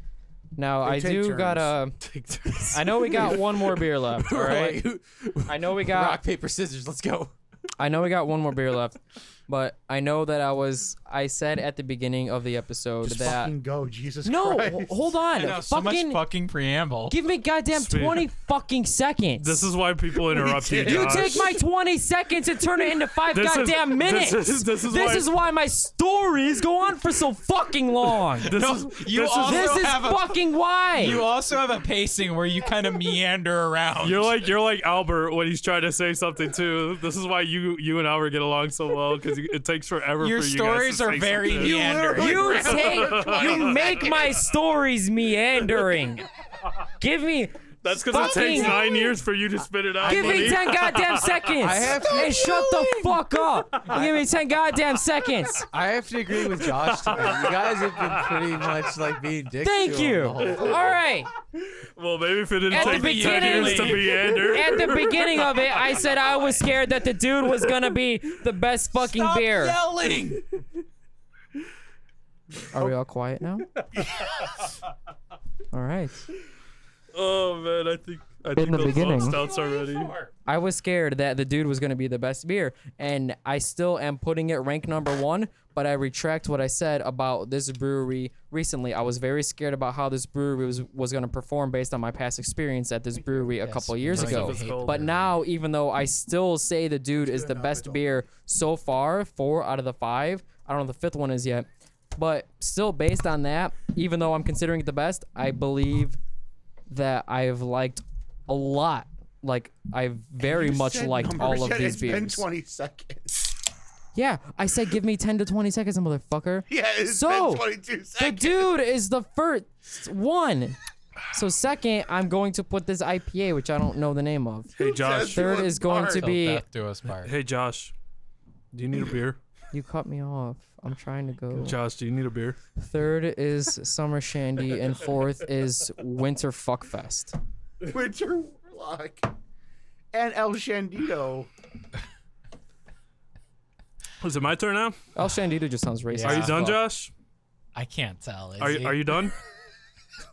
now They I take do turns. gotta. I know we got one more beer left. All We're right. Uh, like, I know we rock got. paper scissors. Let's go. I know we got one more beer left, but I know that I was. I said at the beginning of the episode Just that. fucking go, Jesus no, Christ. ho- hold on. I know, so much fucking fucking preamble. give me goddamn Speak. twenty fucking seconds. This is why people interrupt you. You Josh. take my 20 seconds and turn it into five This is- goddamn this minutes. is- this is why- my stories go on for so fucking long. This No, is you this also is this is have a- fucking why. You also have a pacing where you kind of meander around. You're like you're like Albert when he's trying to say something too. This is why you you and Albert get along so well because it takes forever. Your for you guys stories to are say very something. meandering. You take, you make my stories meandering. Give me, That's because it takes fucking- nine years for you to spit it out. give buddy. me 10 goddamn seconds. I have to- and shut the fuck up. Give me 10 goddamn seconds. I have to agree with Josh tonight. You guys have been pretty much like being dicks. Thank to him you. the All whole time. right. Well, maybe if it didn't At the take me ten years to beginning- meander. At the beginning of it, I said I was scared that the dude was gonna be the best fucking Stop beer. yelling. Are we all quiet now? all right. oh man, I think I think the those beginning. lost outs already. I was scared that the dude was gonna be the best beer, and I still am putting it rank number one. But I retract what I said about this brewery recently. I was very scared about how this brewery was was gonna perform based on my past experience at this brewery a couple years Nice. ago. It's cold. But now, even though I still say the dude is the best beer so far, four out of the five. I don't know what the fifth one is yet, but still based on that, even though I'm considering it the best, I believe that I've liked a lot. Like I've very You much said liked numbers, all of yet these it's been beers. 20 seconds. Yeah, I said give me 10 to 20 seconds, motherfucker. Yeah, it's So, been 22 The seconds. dude is the first one. So second, I'm going to put this IPA, which I don't know the name of. Hey Josh. Yes. Third Feeling is going smart. to be. Death to us part. Hey Josh. Do you need a beer? You cut me off. I'm trying to go. Josh, do you need a beer? Third is Summer Shandy, and fourth is Winter Fuckfest. Winter Warlock and El Shandito. Is it my turn now? El Shandito just sounds racist. Are you as done, fuck. Josh? I can't tell. Is Are you, he? are you done?